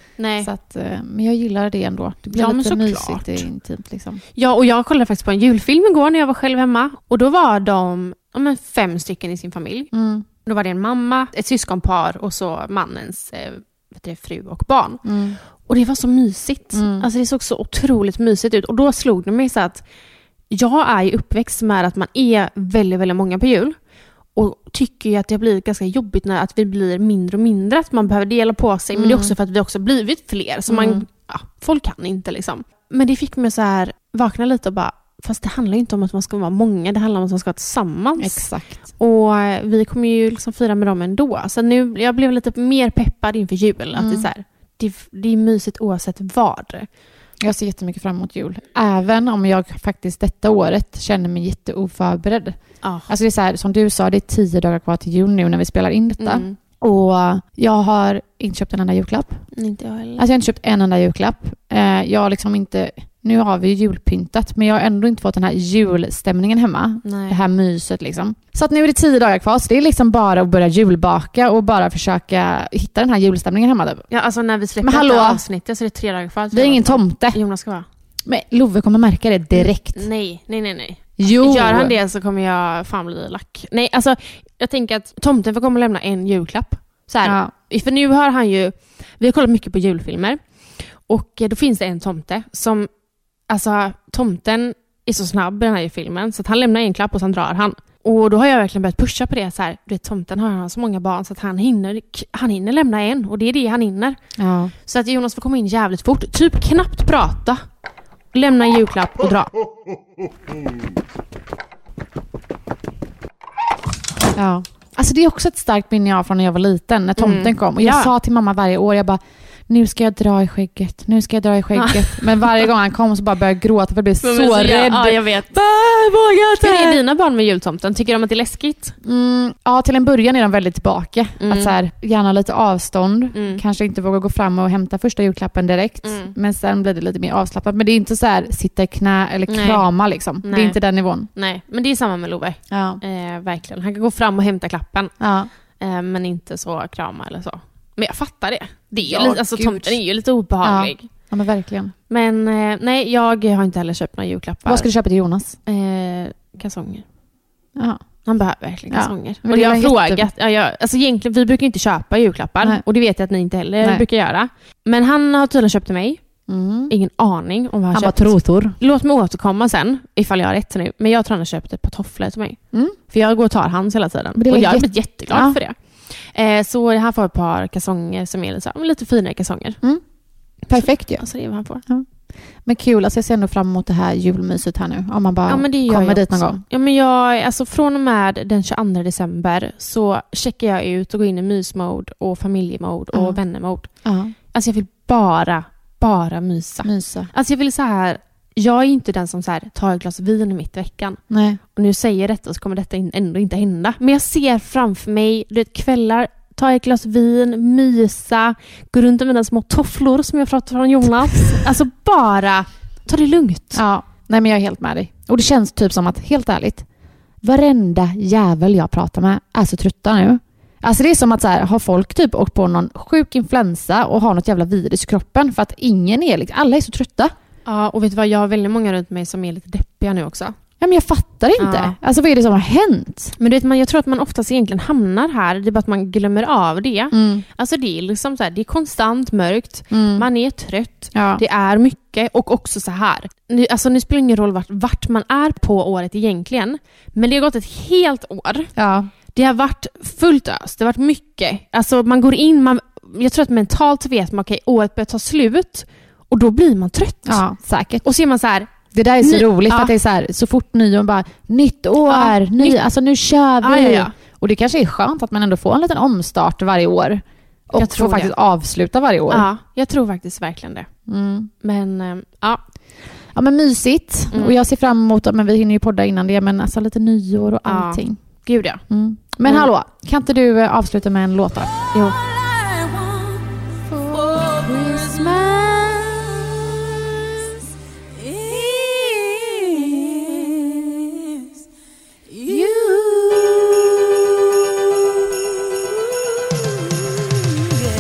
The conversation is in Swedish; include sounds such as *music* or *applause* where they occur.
Nej. Så att, eh, men jag gillar det ändå. Det blir Ja, men lite såklart. mysigt, det är intimt. Liksom. Ja, och jag kollade faktiskt på en julfilm igår när jag var själv hemma. Och då var de ja, men fem stycken i sin familj. Mm, Då var det en mamma, ett syskonpar och så mannens eh, vet du, fru och barn. mm, Och det var så mysigt. Mm. Alltså det såg så otroligt mysigt ut. Och då slog det mig så att jag är ju uppväxt med att man är väldigt, väldigt många på jul. Och tycker ju att det har blivit ganska jobbigt när att vi blir mindre och mindre, att man behöver dela på sig. Men det är också för att vi också blivit fler. Så man, Mm. ja, folk kan inte liksom. Men det fick mig så här vakna lite och bara, fast det handlar ju inte om att man ska vara många, det handlar om att man ska vara tillsammans. exakt. Och eh, vi kommer ju liksom fira med dem ändå. Så nu, jag blev lite mer peppad inför jul. Att det, är så här, det, det är mysigt oavsett vad. Jag ser jättemycket fram emot jul. Även om jag faktiskt detta året känner mig jätteoförberedd. Ja. Alltså det är så här, som du sa, det är tio dagar kvar till jul nu när vi spelar in detta. Mm. Och jag har inte köpt en enda julklapp. Inte jag heller. Alltså jag har inte köpt en enda julklapp. Eh, jag har liksom inte, nu har vi ju julpyntat, men jag har ändå inte fått den här julstämningen hemma. Det Nej. här myset liksom. Så att nu är det tio dagar kvar, så det är liksom bara att börja julbaka och bara försöka hitta den här julstämningen hemma. Typ. Ja, alltså när vi släpper Men hallå! det här avsnittet så är det tre dagar kvar. Vi är ingen tomte. Jonas ska vara. Men Love kommer märka det direkt. Nej, nej, nej. nej. Jo! Mm. Gör han det så kommer jag fan bli lack. Nej, alltså jag tänker att tomten får komma och lämna en julklapp. Så här, Ja. För nu har han ju, vi har kollat mycket på julfilmer och eh, då finns det en tomte som, alltså tomten är så snabb i den här filmen så att han lämnar en klapp och sen drar han. Och då har jag verkligen börjat pusha på det så här, du vet tomten har han så många barn så att han hinner, han hinner lämna en och det är det han hinner. Ja. Så att Jonas får komma in jävligt fort, typ knappt prata, lämna en julklapp och dra. Ja. Alltså det är också ett starkt minne jag har från när jag var liten, när tomten Mm. kom. Och jag Ja. sa till mamma varje år, jag bara, nu ska jag dra i skägget, nu ska jag dra i skägget. Men varje gång han kom så bara började jag gråta för jag blev så, rädd. Ja, jag vet. Äh, vågar inte. Hur är dina barn med jultomten? Tycker de att det är läskigt? Mm, ja, till en början är de väldigt tillbaka. Mm. Att så här, gärna lite avstånd. Mm. Kanske inte våga gå fram och hämta första julklappen direkt. Mm. Men sen blir det lite mer avslappnat. Men det är inte så här sitta i knä eller Nej. krama liksom. Det Nej. är inte den nivån. Nej, men det är samma med Love. Ja. Eh, verkligen. Han kan gå fram och hämta klappen, Ja. eh, men inte så krama eller så. Men jag fattar det. det är ju Ja, lite, alltså, gud. tomten är ju lite obehaglig. ja, men verkligen. Men eh, nej, jag har inte heller köpt några julklappar. Vad ska du köpa till Jonas? eh, kalsonger. Ja. Han behöver verkligen Ja, kalsonger. men och det jag var har jätte- frågat. Ja, jag, alltså egentligen, vi brukar inte köpa julklappar Nej. och det vet jag att ni inte heller Nej. brukar göra. Men han har tydligen köpt till mig. Mm. Ingen aning om vad han, Han bara köpt. trotor. Låt mig återkomma sen ifall jag har rätt nu. Men jag tror han har köpt ett par tofflor till mig. Mm. För jag går och tar hans hela tiden. Men det och var jag har jätte- blivit jätteglad Ja. för det. Eh, så han får ett par kalsonger som är lite, så här, men lite finare kalsonger. Perfekt ju. Alltså det är vad han får. Men kul, alltså jag ser ändå fram emot det här julmyset här nu. Om man bara Ja, men det gör kommer jag dit någon också. gång. Ja, men jag, alltså från och med den 22 december så checkar jag ut och går in i mysmode och familjemode och Ja. vännermode. Ja, Alltså jag vill bara, bara mysa. mysa. Alltså jag vill så här, jag är inte den som så här, tar ett glas vin mitt i veckan. Nej. Och nu säger jag detta så kommer detta in, ändå inte hända. Men jag ser framför mig, du vet kvällar, ta ett glas vin, mysa, gå runt i mina små tofflor som jag fått från *laughs* Jonas. Alltså bara ta det lugnt. Ja, nej men jag är helt med dig. Och det känns typ som att, helt ärligt, varenda jävel jag pratar med är så trötta nu. Alltså det är som att så här, har folk typ åkt på någon sjuk influensa och har något jävla virus i kroppen för att ingen är liksom, alla är så trötta. Ja, och vet du vad? Jag har väldigt många runt mig som är lite deppiga nu också. Ja, men jag fattar inte. Ja. Alltså vad är det som har hänt? Men du vet, man, jag tror att man oftast egentligen hamnar här. Det är bara att man glömmer av det. Mm, Alltså det är liksom så här, det är konstant mörkt. Man är trött. Ja. Det är mycket och också så här. Nu, alltså nu spelar det ingen roll vart, vart man är på året egentligen. Men det har gått ett helt år. Ja. Det har varit fullt ös. Det har varit mycket. Alltså man går in, man, jag tror att mentalt vet man okej, året börjar ta slut. Och då blir man trött. ja, säkert. Och så är man så här, Det där är så Ny- roligt för ja. att det är så, här, så fort nyår bara, nytt år, Ja, ny, nytt- alltså nu kör vi. Ja, ja, ja. Och det kanske är skönt att man ändå får en liten omstart varje år. Och Jag tror får det. faktiskt avsluta varje år. ja, jag tror faktiskt verkligen det. Mm. Men ehm, ja, Ja men mysigt. Mm. Och jag ser fram emot, men vi hinner ju podda innan det, men alltså lite nyår och Ja. allting. gud ja. Mm. Men Mm. hallå, kan inte du eh, avsluta med en låt då? Jo.